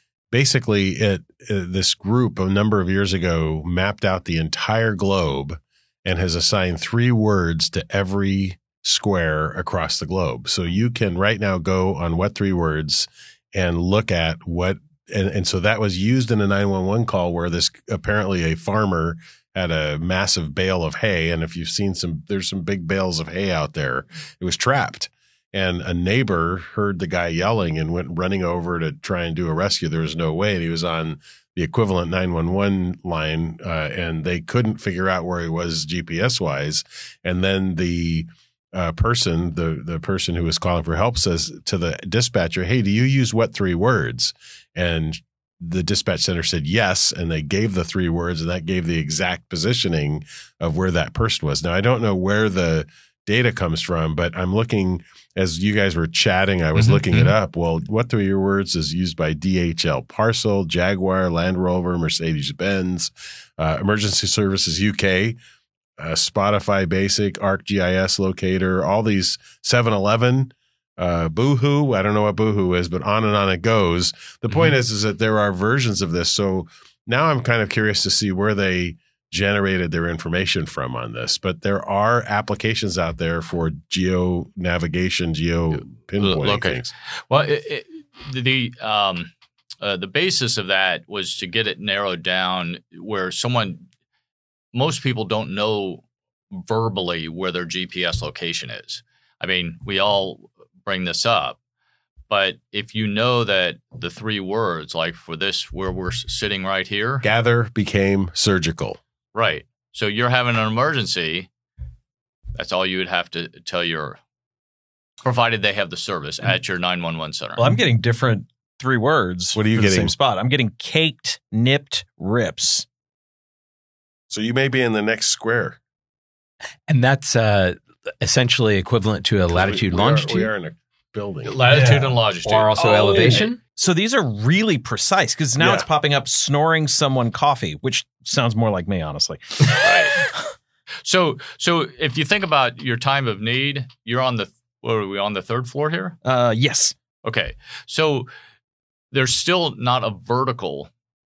basically it uh, this group a number of years ago mapped out the entire globe and has assigned three words to every square across the globe. So you can right now go on what three words and look at what and, and so that was used in a 911 call where this apparently a farmer had a massive bale of hay. And if you've seen some there's some big bales of hay out there. It was trapped. And a neighbor heard the guy yelling and went running over to try and do a rescue. There was no way. And he was on the equivalent 911 line uh, and they couldn't figure out where he was GPS wise. And then the uh, person, the the person who was calling for help, says to the dispatcher, "Hey, do you use what three words?" And the dispatch center said yes, and they gave the three words, and that gave the exact positioning of where that person was. Now, I don't know where the data comes from, but I'm looking as you guys were chatting, I was mm-hmm, looking mm-hmm. it up. Well, what through your words is used by DHL Parcel, Jaguar, Land Rover, Mercedes Benz, uh, Emergency Services UK, uh, Spotify Basic, ArcGIS Locator, all these 7 Eleven. Uh, Boohoo, I don't know what Boohoo is, but on and on it goes. The point mm-hmm. is, is that there are versions of this. So now I'm kind of curious to see where they generated their information from on this. But there are applications out there for geo navigation, geo pinpointing okay. things. Well, it, it, the um, uh, the basis of that was to get it narrowed down where someone, most people don't know verbally where their GPS location is. I mean, we all bring this up, but if you know that the three words, like for this, where we're sitting right here, gather became surgical. Right. So you're having an emergency. That's all you would have to tell your, provided they have the service at your 911 center. Well, I'm getting different three words. What are you getting? same spot. I'm getting caked, nipped rips. So you may be in the next square. And that's uh, essentially equivalent to a latitude we, we longitude. Are, we are in a building. Latitude yeah. and longitude. Or also oh, elevation. So these are really precise because now yeah. it's popping up snoring someone coffee, which sounds more like me, honestly. right. So, so if you think about your time of need, you're on the what are we on the third floor here? Uh, yes. Okay. So there's still not a vertical